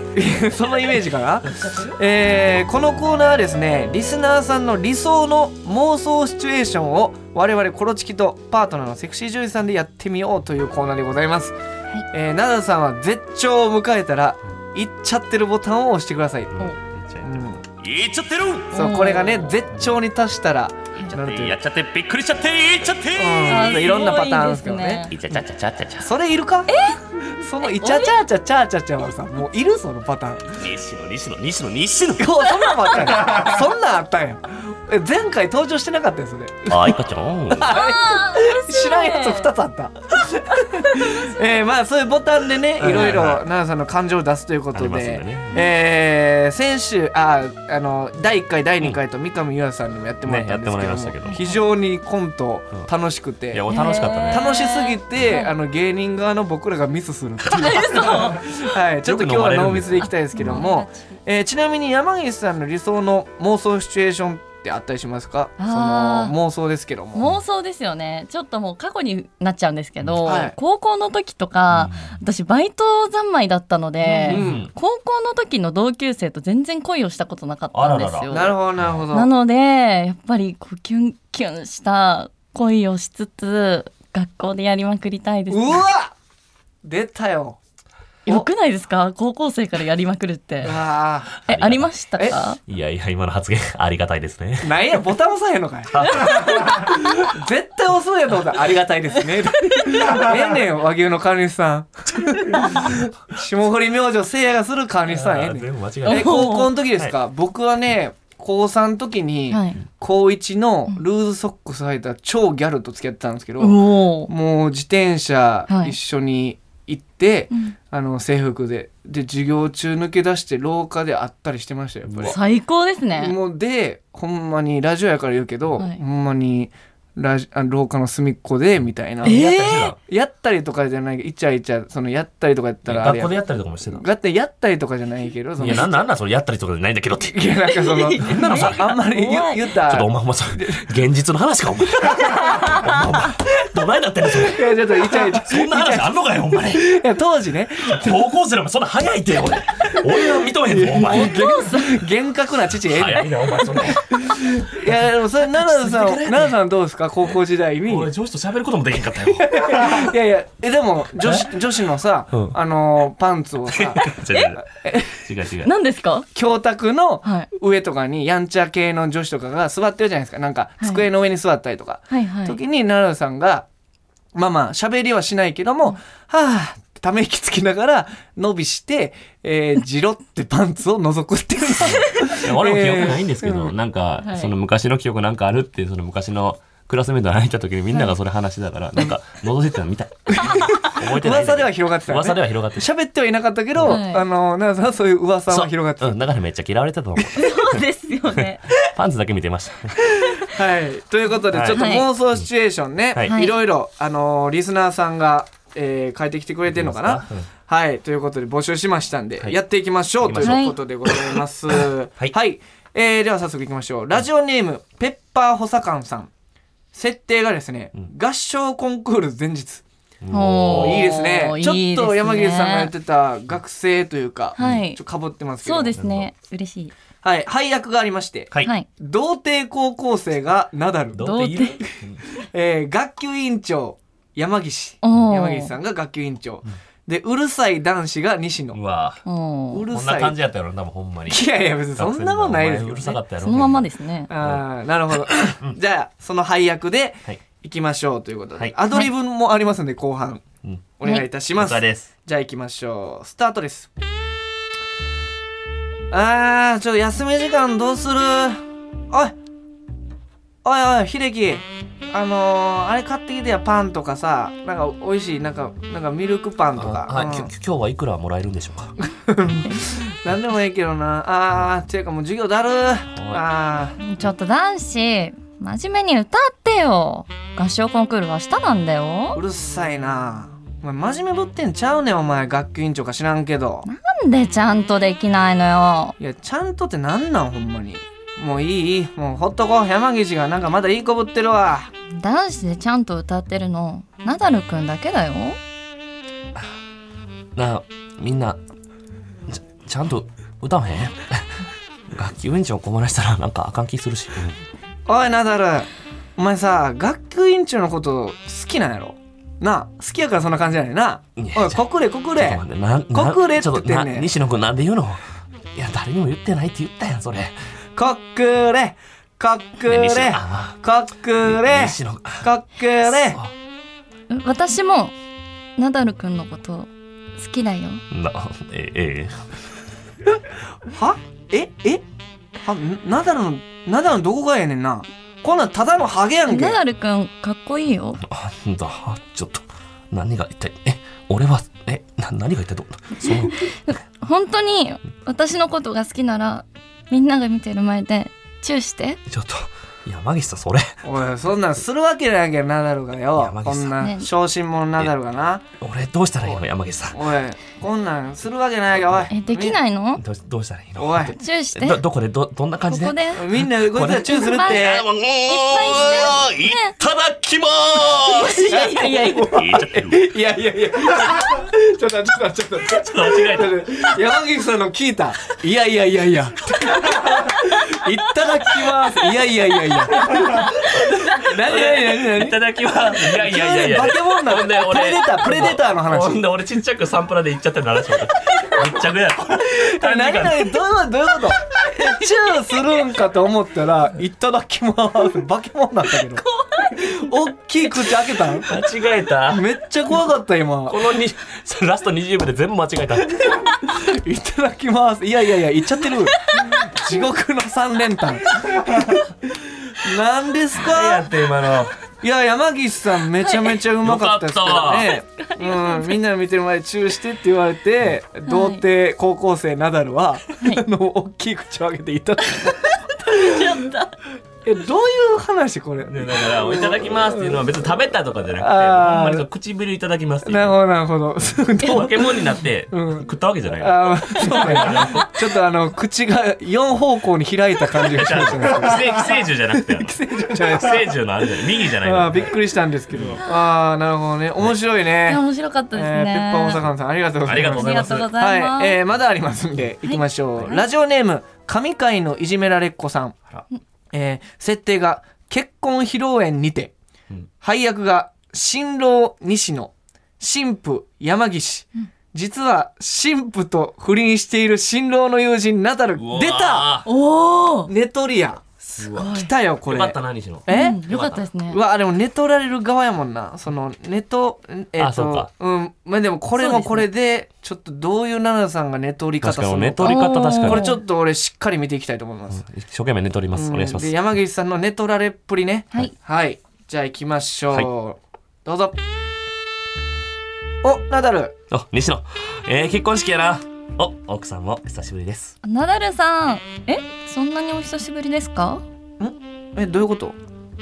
そのイメージかな、えーこのコーナーはですねリスナーさんの理想の妄想シチュエーションを我々コロチキとパートナーのセクシー女優さんでやってみようというコーナーでございます、えーナダルさんは絶頂を迎えたら「いっちゃってる」ボタンを押してください、ううんんいっちゃってるそうこれがね絶頂に達したらなんていうやっちゃってびっくりしちゃっていっちゃってうんそういろんなパターンですけどねすごいいちゃちゃちゃちゃちゃちゃそれいるかその「いちゃちゃちゃちゃちゃちゃ」はさもういるそのパターン西野西野西野西 野そうそんなんもあったん やそんなんあったんやえ前回登場してなかったよそれあいかちゃん知らんやつ2つあ ったえーまあそういうボタンでねいはいろはいいろはい奈々さんの感情を出すということあでりますんでねえー先週ああの第1回第2回と三上優愛さんにもやってもらったんですけど,、ねやってもらいましたけども非常にコント楽しくて、いやお楽しかったね楽しすぎて、あの芸人側の僕らがミスするっていう はい、ちょっと今日は濃密でいきたいですけども、えーちなみに山岸さんの理想の妄想シチュエーションってあったりしますかそあーの妄想ですけども妄想ですよねちょっともう過去になっちゃうんですけど、はい高校の時とか、私バイト三昧だったので、うん高校の時の同級生と全然恋をしたことなかったんですよあらららなるほどなるほどなのでやっぱりこうキュンキュンした恋をしつつ学校でやりまくりたいですうわ出たよよくないですか高校生からやりまくるってあえありましたかいやいや、今の発言、ありがたいですね。あ。なんや、ボタン押さへんのかい。 絶対押そうやと思ったらありがたいですね。え えねん、和牛の管理師さん。霜降り明星聖夜がする管理師さん、ええねん。全部間違えないえ高校の時ですか、僕はね高3の時に、はい高1のルーズソックス履いた超ギャルと付き合ってたんですけど、おおもう自転車はい一緒に行って、あの制服でで授業中抜け出して廊下で会ったりしてましたよやっぱり最高ですねもうでほんまにラジオやから言うけど、はいほんまにラジあ廊下の隅っこでみたいな、えたりしてたやったりとかじゃないけどイチャイチャそのやったりとかやったらあれ学や校でやったりとかもしてた。だってやったりとかじゃないけどそのいや、なんなんなんそれやったりとかじゃないんだけどって。ち いょやなんかそのあんまり言怖い言ったっとお前お前それ、現実の話か、お前。お前お前、どないなってんのそれ。いやちょっとイチャイチャそんな話あんのかよ、お前。いや当時 ね高校生でもそんな早いって、俺。俺は認めへんぞ、お前。厳格な父ええね早いな、お前、そんな。いやでもそれ奈 良さん奈良さんどうですか高校時代に俺、い上司と喋ることもできんかったよ。やいやえでも女子女子のさうんあのーパンツを さ違う違う違う。何ですか教卓のはい上とかにやんちゃ系の女子とかが座ってるじゃないですかなんかい机の上に座ったりとか、はいはい時に奈良さんがまあまあ喋りはしないけども、はあため息つきながら伸びして、えー、じろってパンツを覗く っていうのいや俺も記憶ないんですけど、えーなんか、はいその昔の記憶なんかあるってその昔のクラスメートが泣いた時にみんながそれ話してたから、なんか覗いてたの見た覚えてないん噂だけどでは広がってたよね噂では広がってた喋ってはいなかったけど、はいあの奈良さんはそういう噂そはう広がってたうん、だからめっちゃ嫌われてたと思 うそうですよねパンツだけ見てましたはい、ということで、はいちょっと妄想シチュエーションね、はいい、ろいろ、あのーリスナーさんが、えー、書いてきてくれてるのかいなきますかはい、ということで募集しましたんで、はいやっていきましょういきとまいしょううことでございます。はいえーでは早速いきましょう。ラジオネーム、ペッパー補佐官さん。設定がですね、合唱コンクール前日。おーいいですね。いいちですょねっと山岸さんがやってた学生というか、はいちょっとかぶってますけど。そうですね嬉しいはい、配役がありまして、はい、はい童貞高校生がナダル。どうって言うえー学級委員長山岸おー山岸さんが学級委員長、でうるさい男子が西う野わおおうーるこんさな感いじやったよな多分ほんまにいやいや別にそんなことないですお前うよ、るさかったやろそのまんまですねああなるほどじゃあその配役ではいいきましょうということで、はいアドリブもありますんで後半うんお願いいたしおます、疲れですじゃあ行きましょうスタートですあーちょっと休み時間どうするおいおいおい秀樹あのー、あれ買ってきてやパンとかさなんか美味しいなんかなんかミルクパンとかあはい、うんきき今日はいくらもらえるんでしょうかなんでもいいけどなあーていうかもう授業だるあーちょっと男子真面目に歌ってよ合唱コンクールは明日なんだようるさいなお前真面目ぶってんちゃうねんお前学級委員長か知らんけどなんでちゃんとできないのよいやちゃんとってなんなんほんまにもういいいいもうほっとこう山岸がなんかまだいいこぶってるわ男子でちゃんと歌ってるのナダルくんだけだよなあみんなちちゃんと歌わへん楽器ウェンチを困らしたらなんかあかん気するし、うんおいナダルお前さ学級委員長のこと好きなんやろなあ好きやからそんな感じやねんないやおい国れ国ちょっとれ待ってなな国礼ってちょ言っっとてんねんな西野君なんで言うのいや誰にも言ってないって言ったやんそれ国れ国ねれ西野あ国まあれ西野国れ私もナダルくんのこと好きだよなええはええはんナダルのナダルのどこがやねんなこんなんただのハゲやんけナダルくんかっこいいよあなんだちょっと何が一体え俺はえな何が一体どうその本当に私のことが好きならみんなが見てる前でチューしてちょっと山岸さんそれおいそんなんするわけないやんけナダルがよ山こ岸さんんな小心者ナダルがな俺どうしたらいいの山岸さんおいこんなんするわけないやんけおいえできないのどうどうしたらいいのおいチューしてどこどこでどどんな感じでこでみんなこいつらチューするっこてれもういぱいただきまーすいやいやいやいや言っちゃってるいやいやいや。ちょっとちょっとちょっと。ちょっと間違えた山岸さんの聞いた。いやいやいやいや。いただきます。いやいやいやいや。何何何いただきます。いやいやいやいや。バケモンなほんでの。プ俺レデター、プレデターのほん話。で俺ちっちゃくサンプラで行っちゃってるの話めっちゃくやろ。何何どういうことどういうことチューするんかと思ったら、いただきます。バケモンだったけど。大きい口開けたん間違えた。めっちゃ怖かった今。このにラスト20秒で全部間違えた。いただきます。いやいやいや、言っちゃって る。地獄の三連単。何ですかて今の。いや、山岸さんめちゃめちゃうまかったですからね。うん、みんなの見てる前でチューしてって言われて、童貞高校生ナダルは、あの、大きい口を開けていただきます。え、どういう話これ。ねだから、いただきますっていうのは別に食べたとかじゃなくて、あーほんまにそう唇いただきますっていうなるほど、なるほ ど。どポうケモンになって、うん食ったわけじゃないから。あそうね。ちょっとあの、口が四方向に開いた感じがしましたね。寄生寄生獣じゃなくて、あの寄 じゃあ生獣のあるじゃない、右じゃないのあーびっくりしたんですけど。ああ、なるほどね。面白いいねや。面白かったえですーね。ペッパー大阪さん、ありがとうございます。ありがとうごありがとうございます。はい、えーまだありますんで、行きましょう。ラジオネーム、神回のいじめられっ子さんら。えー設定が、結婚披露宴にてうん、配役が、新郎西野、新婦山岸、実は新婦と不倫している新郎の友人ナダル、うわー出たおお。ネトリア。すごい。来たよ、こよれか。ったな、西野。え、うんよかったですねう。わでも寝取られる側やもんなその寝とえっあそうとかうんまあでもこれもこれでちょっとどういう奈々さんが寝取り方す確るかのに、か寝取り方確かおーに。これちょっと俺しっかり見ていきたいと思います、一生懸命寝取ります。お願いしまうんすで。山岸さんの寝取られっぷりねはいじゃあ行きましょう、どうぞおナダルあ、西野。えー、結婚式やな。お、奥さんも久しぶりです。 ナダルさん、え、そんなにお久しぶりですか？えどういうこと